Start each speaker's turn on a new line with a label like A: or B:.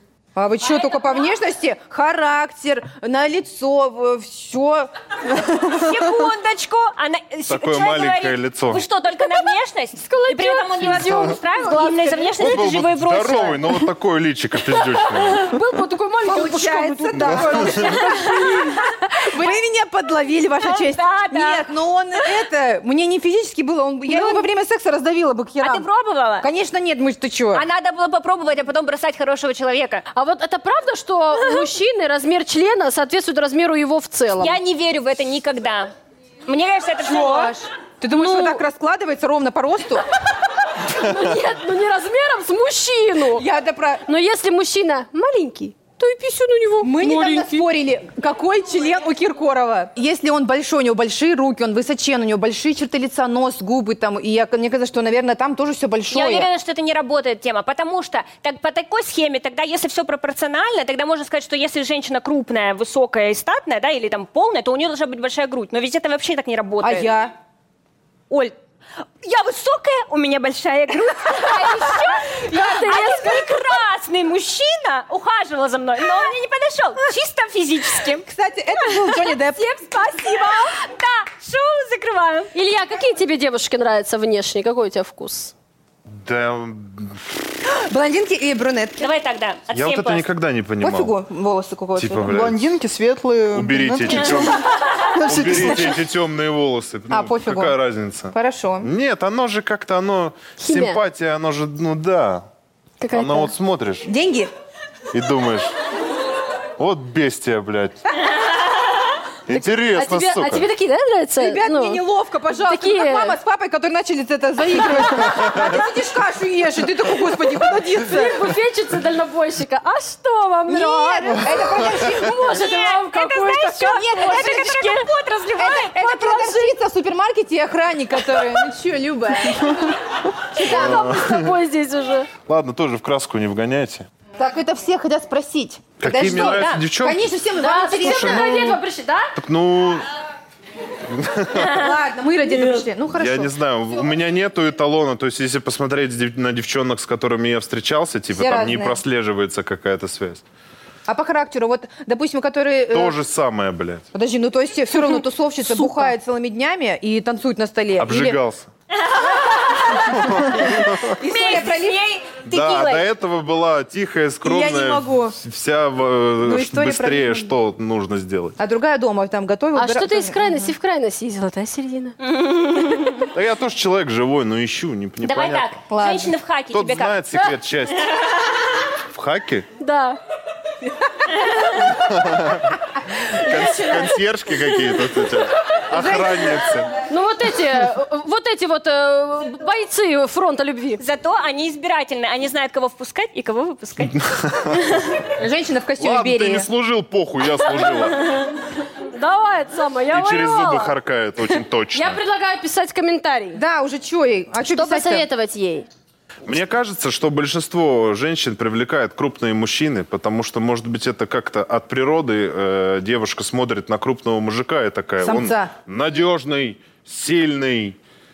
A: А вы что, только по внешности? Характер, на лицо, все.
B: А, Секундочку. Она, э, с-
C: Такое
B: человек
C: маленькое
B: говорит,
C: лицо.
B: Вы что, только на внешность? И при этом он его устраивал, именно из-за внешности
C: Он
B: ты
C: был
B: же его и
C: бы здоровый,
B: бросила.
C: но вот такое личико пиздечное.
D: Был бы вот такой маленький он пушком
A: Получается, да. Вы меня подловили, ваша
B: Ну
A: честь.
B: да, да. Ну,
A: Нет, но он это... Мне не физически было. он- Я его во время секса раздавила бы к
B: А ты
A: херам.
B: пробовала?
A: Конечно нет, мы ты чего?
B: А надо было попробовать, а потом бросать хорошего человека.
D: А вот это правда, что у мужчины размер члена соответствует размеру его в целом?
B: Я не верю в это никогда. Мне кажется, это все.
A: Ты думаешь,
B: Ну.
A: вот так раскладывается ровно по росту?
D: Нет, ну не размером, с мужчину.
A: Я да про...
D: Но если мужчина маленький, то и писюн у него
A: Мы недавно
D: маленький.
A: спорили, какой член у Киркорова. Если он большой, у него большие руки, он высочен, у него большие черты лица, нос, губы там. И я, мне казалось, что, наверное, там тоже все большое.
B: Я уверена, что это не работает тема, потому что так, по такой схеме, тогда если все пропорционально, тогда можно сказать, что если женщина крупная, высокая и статная, да, или там полная, то у нее должна быть большая грудь. Но ведь это вообще так не
A: а
B: работает.
A: я?
B: Оль, я высокая, у меня большая грудь, а еще один прекрасный мужчина ухаживал за мной, но он мне не подошел, чисто физически.
A: Кстати, это был Джонни Депп.
B: Всем спасибо. Да, шоу закрываем.
D: Илья, какие тебе девушки нравятся внешне? Какой у тебя вкус?
C: Да,
A: Блондинки и брюнетки.
B: Давай тогда.
D: А
B: от
C: я
B: всем
C: вот это
B: класс.
C: никогда не понимал.
A: Пофигу волосы какого-то.
C: Типа, блядь,
E: Блондинки, светлые.
C: уберите эти
E: брюнетки.
C: темные,
E: На всякий случай.
C: уберите эти темные волосы.
A: А,
C: Ну,
A: пофигу.
C: Какая разница?
A: Хорошо.
C: Нет, оно же как-то, оно,
D: Химия.
C: симпатия, оно же, ну да.
D: Какая-то-
C: Оно вот смотришь
A: Деньги?
C: и думаешь, вот бестия, блядь.
D: А
C: Интересно,
D: тебе, а
C: сука.
D: тебе такие, да, нравятся?
A: Ребят,
D: Ну,
A: мне неловко, пожалуйста.
D: такие-
A: Ну, как мама с папой, которые начали это заигрывать. А ты сидишь кашу ешь, и ты такой, господи, куда деться?
D: буфетчица дальнобойщика. А что вам
A: Нет, Ну,
D: нравится?
A: это продавщица.
D: Может, вам какой-то картошечки?
A: Это, это продавщица в супермаркете и охранник, который... Ну что, Люба?
D: Что мы с тобой здесь уже?
C: Ладно, тоже в краску не вгоняйте.
A: Так это все хотят спросить.
C: Какие
A: Да
C: мне
A: что,
C: нравятся
A: да.
C: девчонки.
A: Конечно, всем вам
D: всем
A: интересно.
D: на детство пришли, да?
C: Так, ну,
D: ну,
A: Ладно, мы ради этого пришли. Ну хорошо.
C: я не знаю, у меня нету эталона. То есть, если посмотреть дев- на девчонок, с которыми я встречался, типа,
A: Все
C: там не
A: разные.
C: прослеживается какая-то связь.
A: А по характеру, вот, допустим, которые... э,
C: То же самое, блядь.
A: Подожди, ну то есть все равно тусовщица бухает целыми днями и танцует на столе.
C: Обжигался.
A: Или история про лифт.
C: Да, до этого была тихая, скромная.
A: могу.
C: Вся в- э,
A: Ну,
C: ш-
A: история про
C: быстрее,
A: Лизу.
C: что нужно сделать.
A: А другая дома там готовила.
D: А
A: убира-
D: что ты из
A: там-
D: крайности в крайность и золотая середина?
C: Да я тоже человек живой, но ищу, не,
B: Давай
C: непонятно.
B: так,
A: Ладно.
B: женщины в хаке,
C: Тот
B: тебе как?
C: знает секрет счастья. В хаке?
D: Да.
C: Кон- консьержки какие-то вот эти. Охранницы.
D: Ну вот эти, э, вот эти вот э, бойцы фронта любви.
B: Зато они избирательны, они знают, кого впускать и кого выпускать.
A: Женщина в костюме
C: Ладно, ты
A: Берии.
C: не служил, похуй, я служила.
D: Давай, это самое, я
C: И через зубы
D: воевала.
C: харкает очень
D: Я
C: точно.
D: предлагаю писать комментарий.
A: Да, уже чё ей? А чё
D: Что
A: писать-то?
D: посоветовать ей?
C: Мне кажется, что большинство женщин привлекают крупные мужчины, потому что, может быть, это как-то от природы э, девушка смотрит на крупного мужика и такая,
A: Самца.
C: он надежный, сильный,